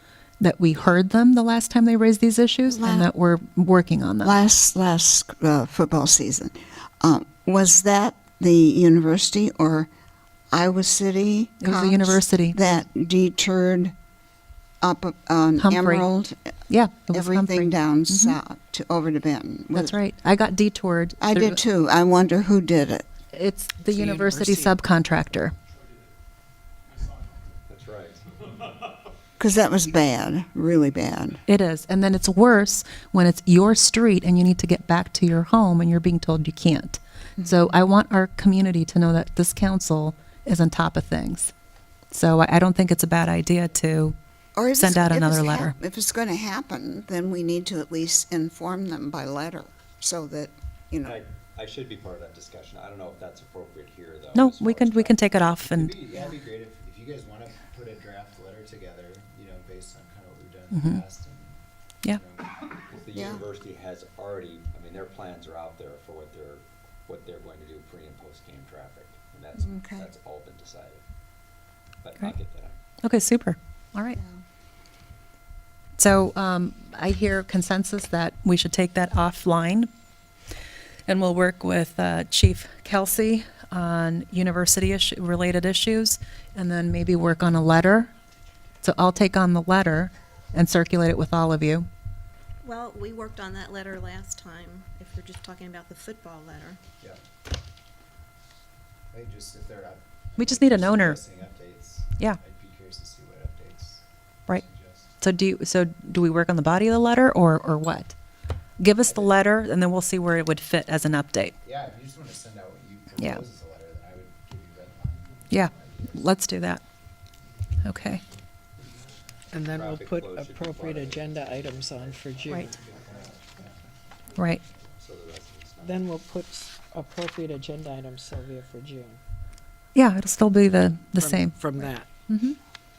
that we heard them the last time they raised these issues, and that we're working on them. last last uh, football season. Um, was that the university or Iowa City? It was the cops university. that deterred up on Humphrey. Emerald yeah, it was everything Humphrey. down south to over to Benton. That's Was- right. I got detoured. I through- did too. I wonder who did it. It's the, university, subcontractor. Because that was bad, really bad. It is. And then it's worse when it's your street and you need to get back to your home and you're being told you can't. So Mm-hmm. I want our community to know that this council is on top of things. So I, I don't think it's a bad idea to Or if Send it's- out if another it's letter. hap- if it's going to happen, then we need to at least inform them by letter so that you know. I, I should be part of that discussion. I don't know if that's appropriate here, though. No, as we far can as we can draft. take it off and Maybe, yeah, it'd be great if, if you guys want to put a draft letter together, you know, based on kind of what we've done Mm-hmm. in the past. and, Yeah. you know, If the Yeah. university has already, I mean, their plans are out there for what they're, what they're going to do pre and post game traffic. And that's, Okay. that's all been decided. But I'll Great. get that. out. okay, super. All right. So um, I hear consensus that we should take that offline, and we'll work with uh, Chief Kelsey on university issue, related issues, and then maybe work on a letter. So I'll take on the letter and circulate it with all of you. Well, we worked on that letter last time, if we're just talking about the football letter. Yeah. I just, if they're up. We just need an owner. suggesting Updates. Yeah. I'd be curious to see what updates. you Right. suggest. So do you, so do we work on the body of the letter or or what? Give us the letter, and then we'll see where it would fit as an update. Yeah, if you just want to send out what you Yeah. propose as a letter, then I would give you red line. Yeah, let's do that. Okay. And then we'll Traffic put flow should be part appropriate of it. agenda items on for June. Right. Right. So the residents know. Then we'll put s- appropriate agenda items, Sylvia, for June. Yeah, it'll still be the the From- same. Mm-hmm. From that.